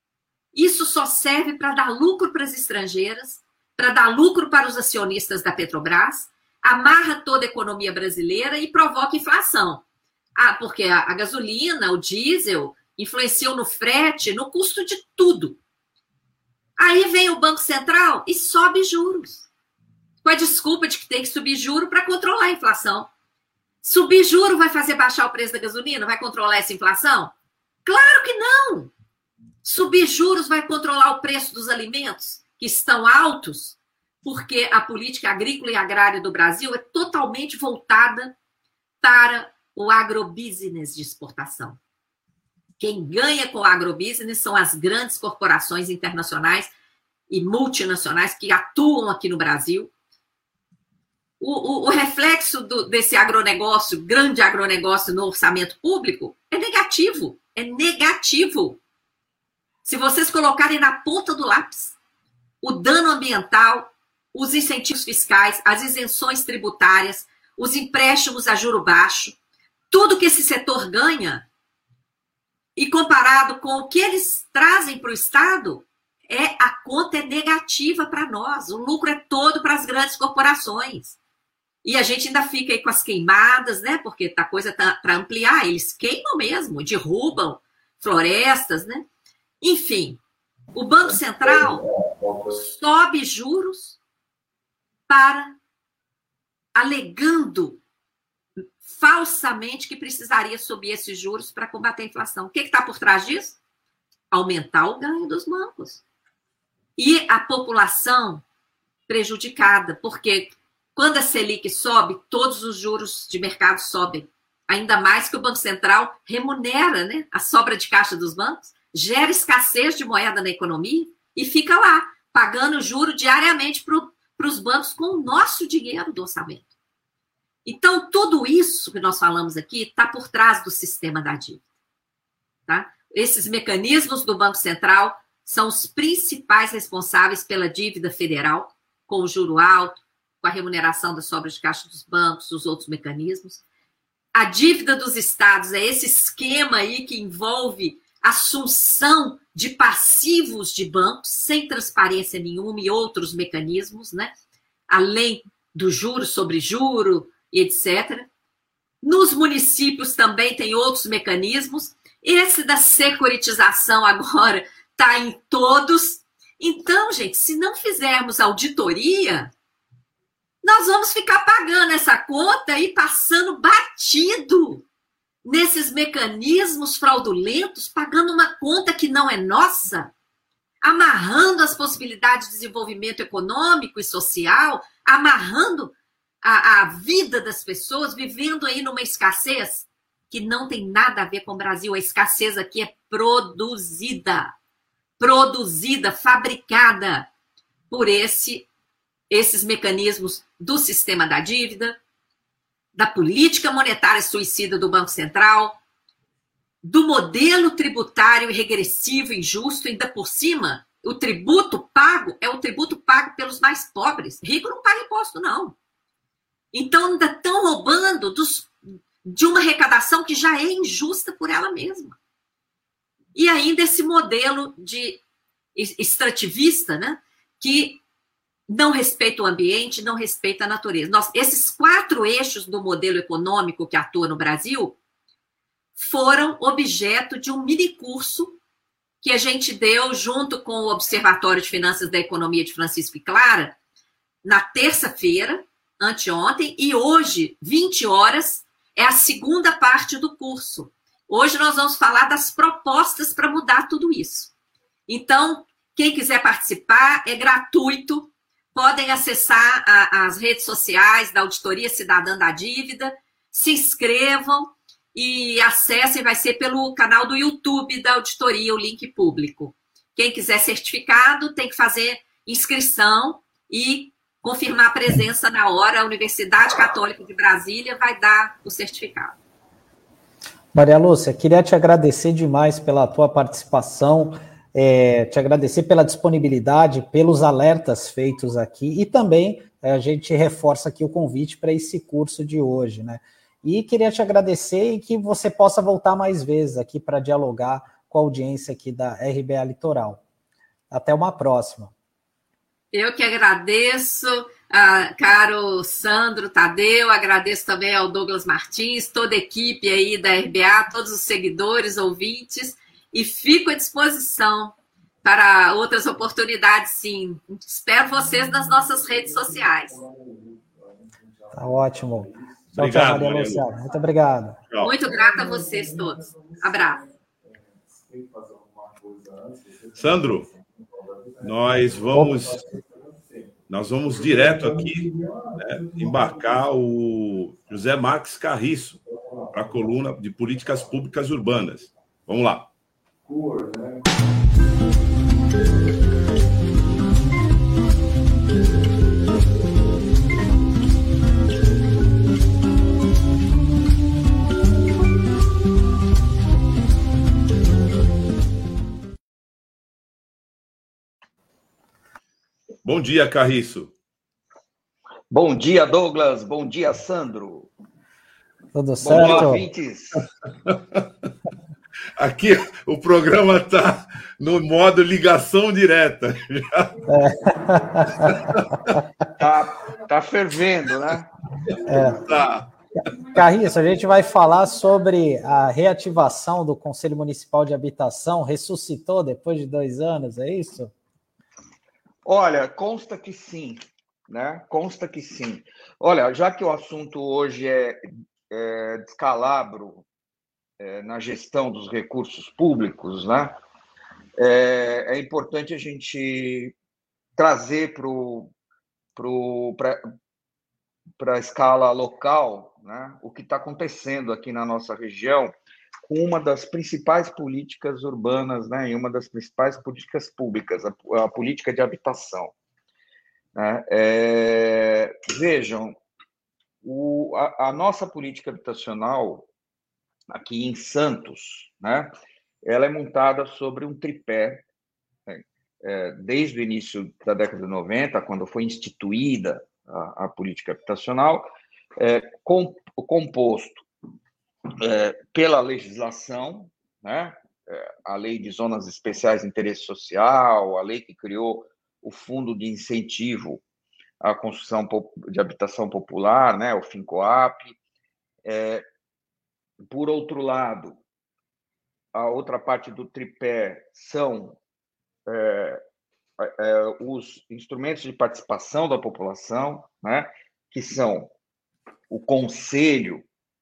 Isso só serve para dar lucro para as estrangeiras, para dar lucro para os acionistas da Petrobras amarra toda a economia brasileira e provoca inflação. Ah, porque a, a gasolina, o diesel, influenciam no frete, no custo de tudo. Aí vem o Banco Central e sobe juros. Com a desculpa de que tem que subir juro para controlar a inflação. Subir juro vai fazer baixar o preço da gasolina? Vai controlar essa inflação? Claro que não! Subir juros vai controlar o preço dos alimentos, que estão altos, porque a política agrícola e agrária do Brasil é totalmente voltada para o agrobusiness de exportação. Quem ganha com o agrobusiness são as grandes corporações internacionais e multinacionais que atuam aqui no Brasil. O, o, o reflexo do, desse agronegócio, grande agronegócio no orçamento público, é negativo. É negativo. Se vocês colocarem na ponta do lápis o dano ambiental, os incentivos fiscais, as isenções tributárias, os empréstimos a juro baixo, tudo que esse setor ganha, e comparado com o que eles trazem para o Estado, é a conta é negativa para nós. O lucro é todo para as grandes corporações. E a gente ainda fica aí com as queimadas, né? Porque a coisa tá para ampliar, eles queimam mesmo, derrubam florestas, né? Enfim, o Banco Central sobe juros para alegando falsamente que precisaria subir esses juros para combater a inflação. O que está por trás disso? Aumentar o ganho dos bancos. E a população prejudicada, porque quando a Selic sobe, todos os juros de mercado sobem. Ainda mais que o Banco Central remunera né, a sobra de caixa dos bancos, gera escassez de moeda na economia e fica lá, pagando juro diariamente para os bancos com o nosso dinheiro do orçamento. Então, tudo isso que nós falamos aqui está por trás do sistema da dívida. Tá? Esses mecanismos do Banco Central são os principais responsáveis pela dívida federal, com o juro alto, com a remuneração das sobras de caixa dos bancos, os outros mecanismos. A dívida dos estados é esse esquema aí que envolve assunção de passivos de bancos sem transparência nenhuma e outros mecanismos, né? além do juro sobre juro e etc. Nos municípios também tem outros mecanismos Esse da securitização agora está em todos. Então, gente, se não fizermos auditoria, nós vamos ficar pagando essa conta e passando batido nesses mecanismos fraudulentos, pagando uma conta que não é nossa, amarrando as possibilidades de desenvolvimento econômico e social, amarrando a, a vida das pessoas, vivendo aí numa escassez que não tem nada a ver com o Brasil. A escassez aqui é produzida, produzida, fabricada por esse esses mecanismos do sistema da dívida, da política monetária suicida do Banco Central, do modelo tributário regressivo, injusto, ainda por cima, o tributo pago é o tributo pago pelos mais pobres. Rico não paga imposto, não. Então, ainda estão roubando dos, de uma arrecadação que já é injusta por ela mesma. E ainda esse modelo de extrativista, né, que não respeita o ambiente, não respeita a natureza. Nós, esses quatro eixos do modelo econômico que atua no Brasil foram objeto de um mini curso que a gente deu junto com o Observatório de Finanças da Economia de Francisco e Clara na terça-feira, anteontem, e hoje, 20 horas, é a segunda parte do curso. Hoje nós vamos falar das propostas para mudar tudo isso. Então, quem quiser participar, é gratuito, podem acessar a, as redes sociais da Auditoria Cidadã da Dívida, se inscrevam e acessem, vai ser pelo canal do YouTube da Auditoria, o link público. Quem quiser certificado tem que fazer inscrição e confirmar a presença na hora. A Universidade Católica de Brasília vai dar o certificado. Maria Lúcia, queria te agradecer demais pela tua participação é, te agradecer pela disponibilidade, pelos alertas feitos aqui e também é, a gente reforça aqui o convite para esse curso de hoje, né? E queria te agradecer e que você possa voltar mais vezes aqui para dialogar com a audiência aqui da RBA Litoral. Até uma próxima. Eu que agradeço, uh, caro Sandro Tadeu, agradeço também ao Douglas Martins, toda a equipe aí da RBA, todos os seguidores, ouvintes e fico à disposição para outras oportunidades, sim. Espero vocês nas nossas redes sociais. Tá ótimo. Tchau, obrigado, tchau, Maria Luciana. Muito obrigado. Tchau. Muito grata a vocês todos. Abraço. Sandro, nós vamos nós vamos direto aqui né, embarcar o José Marques Carriço para a coluna de políticas públicas urbanas. Vamos lá cor, né? Bom dia, Carriço. Bom dia, Douglas. Bom dia, Sandro. Tudo certo? Bom dia, ouvintes. Aqui o programa está no modo ligação direta. É. tá, tá fervendo, né? É. Tá. Carriço, a gente vai falar sobre a reativação do Conselho Municipal de Habitação. Ressuscitou depois de dois anos, é isso? Olha, consta que sim, né? Consta que sim. Olha, já que o assunto hoje é, é descalabro é, na gestão dos recursos públicos, né? É, é importante a gente trazer para a escala local né, o que está acontecendo aqui na nossa região uma das principais políticas urbanas né, e uma das principais políticas públicas, a, a política de habitação. Né? É, vejam, o, a, a, nossa política habitacional aqui em Santos, né? Ela é montada sobre um tripé, né? é, desde o início da década de 90, quando foi instituída a, a política habitacional, é, com, composto é, pela legislação, né? É, a lei de zonas especiais de interesse social, a lei que criou o fundo de incentivo à construção de habitação popular, né? o FINCOAP, é, por outro lado, a outra parte do tripé são é, é, os instrumentos de participação da população, né, que são o Conselho